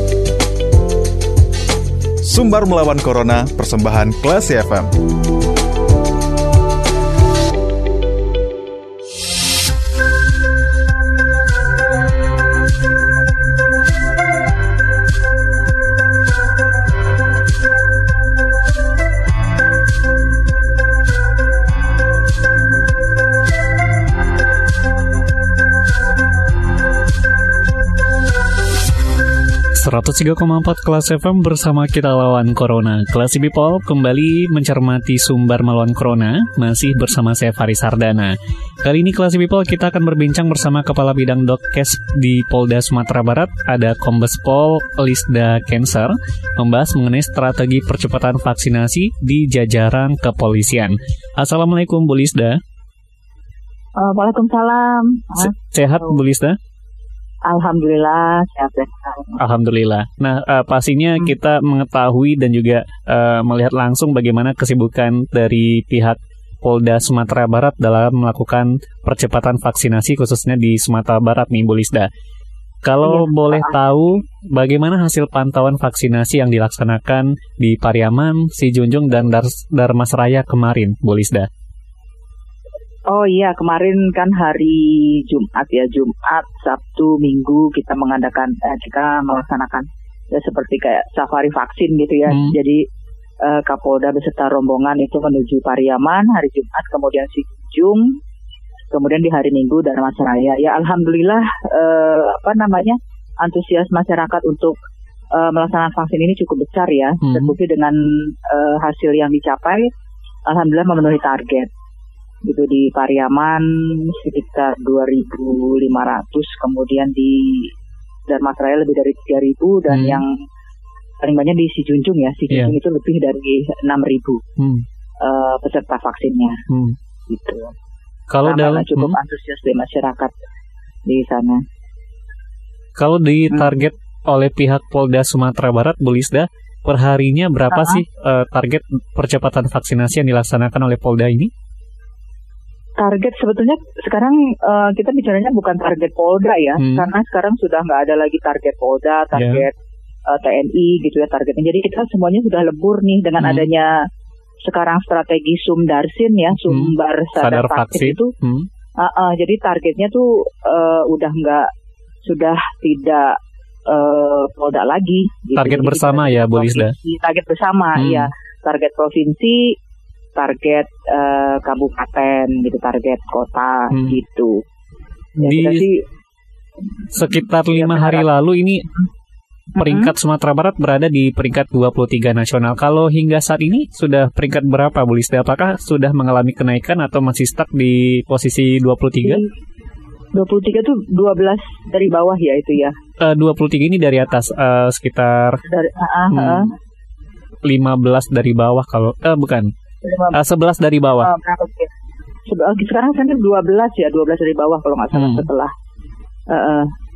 Sumbar melawan Corona, persembahan Classy FM. 103,4 kelas FM bersama kita lawan Corona. Kelas People kembali mencermati sumber melawan Corona, masih bersama saya Faris Sardana. Kali ini kelas People kita akan berbincang bersama Kepala Bidang Dokkes di Polda Sumatera Barat, ada Kombes Pol Lisda Cancer, membahas mengenai strategi percepatan vaksinasi di jajaran kepolisian. Assalamualaikum Bu Lisda. Uh, Waalaikumsalam. Se sehat Bu Lisda? Alhamdulillah sehat Alhamdulillah. Nah, uh, pastinya hmm. kita mengetahui dan juga uh, melihat langsung bagaimana kesibukan dari pihak Polda Sumatera Barat dalam melakukan percepatan vaksinasi khususnya di Sumatera Barat nih Bu Lisda. Kalau iya, boleh Pak. tahu bagaimana hasil pantauan vaksinasi yang dilaksanakan di Pariaman, Sijunjung dan Dar Darmasraya kemarin, Bu Lisda? Oh iya, kemarin kan hari Jumat ya, Jumat, Sabtu, Minggu kita mengadakan, eh, kita melaksanakan ya seperti kayak safari vaksin gitu ya. Hmm. Jadi eh, Kapolda beserta rombongan itu menuju Pariaman hari Jumat, kemudian Sijung, kemudian di hari Minggu dan Raya. Ya Alhamdulillah eh, apa namanya antusias masyarakat untuk eh, melaksanakan vaksin ini cukup besar ya. Hmm. Terbukti dengan eh, hasil yang dicapai, Alhamdulillah memenuhi target gitu di Pariaman sekitar 2.500 kemudian di Darmasraya lebih dari 3.000 dan hmm. yang paling banyak di Sijunjung ya Sijunjung yeah. itu lebih dari 6.000 hmm. uh, peserta vaksinnya hmm. gitu kalau dalam cukup hmm. antusias dari masyarakat di sana kalau di hmm. target hmm. oleh pihak Polda Sumatera Barat Bulisda perharinya berapa uh -huh. sih uh, target percepatan vaksinasi yang dilaksanakan oleh Polda ini? Target sebetulnya sekarang uh, kita bicaranya bukan target Polda ya, hmm. karena sekarang sudah nggak ada lagi target Polda, target yeah. uh, TNI gitu ya targetnya. Jadi kita semuanya sudah lebur nih dengan hmm. adanya sekarang strategi Sumdarsin ya, hmm. Sumbar hmm. Sadar, Sadar Vaksin itu. Hmm. Uh, uh, jadi targetnya tuh uh, udah nggak sudah tidak uh, Polda lagi. Gitu. Target jadi bersama ya, Bu Lisda. Target bersama, hmm. ya. Target provinsi, target uh, kabupaten gitu target kota hmm. gitu ya, di sih, sekitar iya, lima hari lalu ini peringkat hmm. Sumatera Barat berada di peringkat 23 nasional. Kalau hingga saat ini sudah peringkat berapa Bu Lisda? Apakah sudah mengalami kenaikan atau masih stuck di posisi 23? 23 tuh 12 dari bawah ya itu ya. Eh, uh, 23 ini dari atas uh, sekitar dari, uh, uh, hmm, 15 dari bawah kalau eh uh, bukan Uh, 11 dari bawah. Uh, sekarang saya 12 ya, 12 dari bawah kalau nggak salah hmm. setelah. Uh, uh,